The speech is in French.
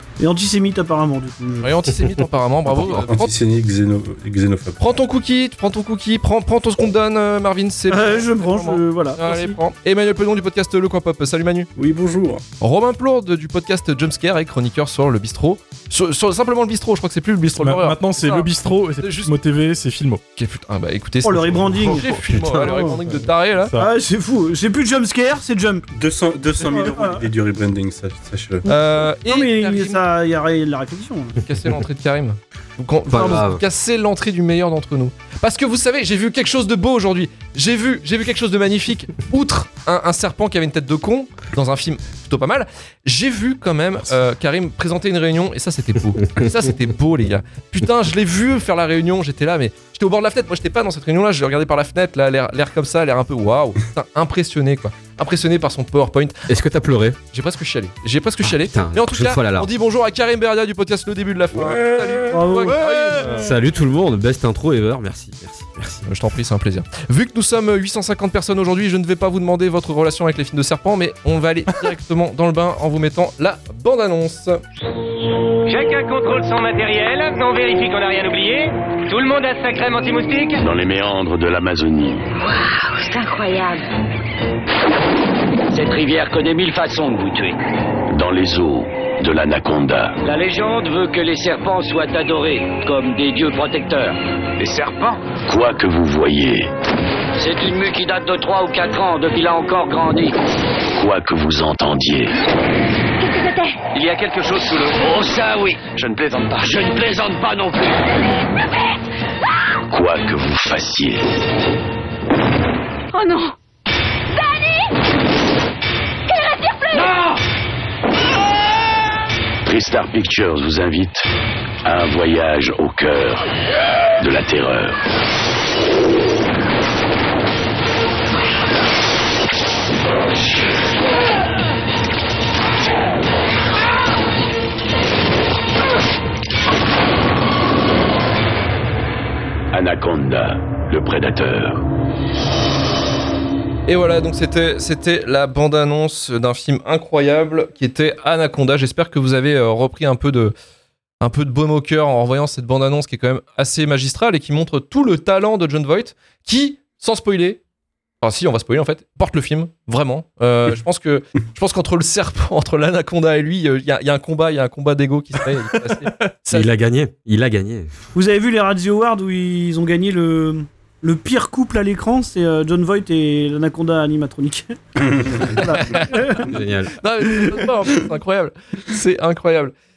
Et antisémite apparemment du coup. Et antisémite apparemment, bravo. Euh, prends- Antisémite, xéno... xénophobe. Prends ton cookie, prends ton cookie, prends, prends tout ce qu'on te donne, euh, Marvin. C'est Euh, je prends, Vraiment. je, voilà. Allez, merci. prends. Emmanuel Pedon du podcast Le Coin Pop. Salut Manu. Oui, bonjour. Romain Plourde du podcast Jumpscare et chroniqueur sur le bistrot. Sur, sur- simplement le bistrot, je crois que c'est plus le bistrot. de Ma- l'horreur. maintenant, c'est ça. le bistrot et C'est c'est juste- juste Mo TV, c'est Filmo. Ok, putain, bah écoutez, Oh, c'est- le rebranding. J'ai filmé, putain. ouais, le rebranding de taré là. Ça. Ah, c'est fou, c'est plus jumpscare, c'est jump. 200, 200 000 Ah. euros l'idée du rebranding, sach- sachez-le. Euh, et Non, mais il y a Karim, ça, il y a ré- la réflexion. casser l'entrée de Karim. Vous con- Pas pardon, grave. vous cassez l'entrée du meilleur d'entre nous. Parce que vous savez, j'ai vu quelque chose de beau aujourd'hui. J'ai vu, j'ai vu quelque chose de magnifique. Outre un, un serpent qui avait une tête de con dans un film plutôt pas mal, j'ai vu quand même euh, Karim présenter une réunion et ça c'était beau. ça c'était beau les gars. Putain, je l'ai vu faire la réunion. J'étais là, mais j'étais au bord de la fenêtre. Moi j'étais pas dans cette réunion là. Je le regardais par la fenêtre là, l'air l'air comme ça, l'air un peu waouh. Putain, impressionné quoi. Impressionné par son PowerPoint. Est-ce que t'as pleuré J'ai presque chialé. J'ai presque chialé. Ah, Putain, Mais en tout prochaine cas, fois, là, là. on dit bonjour à Karim Beria du podcast Le Début de la Fin. Salut. Bravo. Ouais, Euh, Salut tout le monde, best intro ever, merci, merci, merci. Je t'en prie, c'est un plaisir. Vu que nous sommes 850 personnes aujourd'hui, je ne vais pas vous demander votre relation avec les films de serpent, mais on va aller directement dans le bain en vous mettant la bande-annonce. Chacun contrôle son matériel, on vérifie qu'on n'a rien oublié. Tout le monde a sa crème anti-moustique dans les méandres de l'Amazonie. C'est incroyable. Cette rivière connaît mille façons de vous tuer. dans les eaux de l'anaconda. La légende veut que les serpents soient adorés comme des dieux protecteurs. Les serpents Quoi que vous voyez, C'est une mue qui date de 3 ou 4 ans depuis qu'il a encore grandi. quoi que vous entendiez, Il y a quelque chose sous l'eau. Oh ça oui Je ne plaisante pas. Je ne plaisante pas non plus quoi que vous fassiez, Oh non Tristar Pictures vous invite à un voyage au cœur de la terreur. Anaconda, le prédateur. Et voilà, donc c'était c'était la bande-annonce d'un film incroyable qui était Anaconda. J'espère que vous avez euh, repris un peu de un peu de baume au cœur en revoyant cette bande-annonce qui est quand même assez magistrale et qui montre tout le talent de John Voight qui, sans spoiler, enfin si on va spoiler en fait, porte le film vraiment. Euh, je pense que je pense qu'entre le serpent, entre l'anaconda et lui, euh, il y, a- il y a un combat, il y a un combat d'ego qui se fait. il est assez- Ça- Il a gagné, il a gagné. Vous avez vu les Radio Awards où ils ont gagné le, le pire couple à l'écran, c'est euh, John Voight et l'anaconda animatronique. Génial. Non, mais c'est pas ça, en fait, c'est incroyable. C'est incroyable.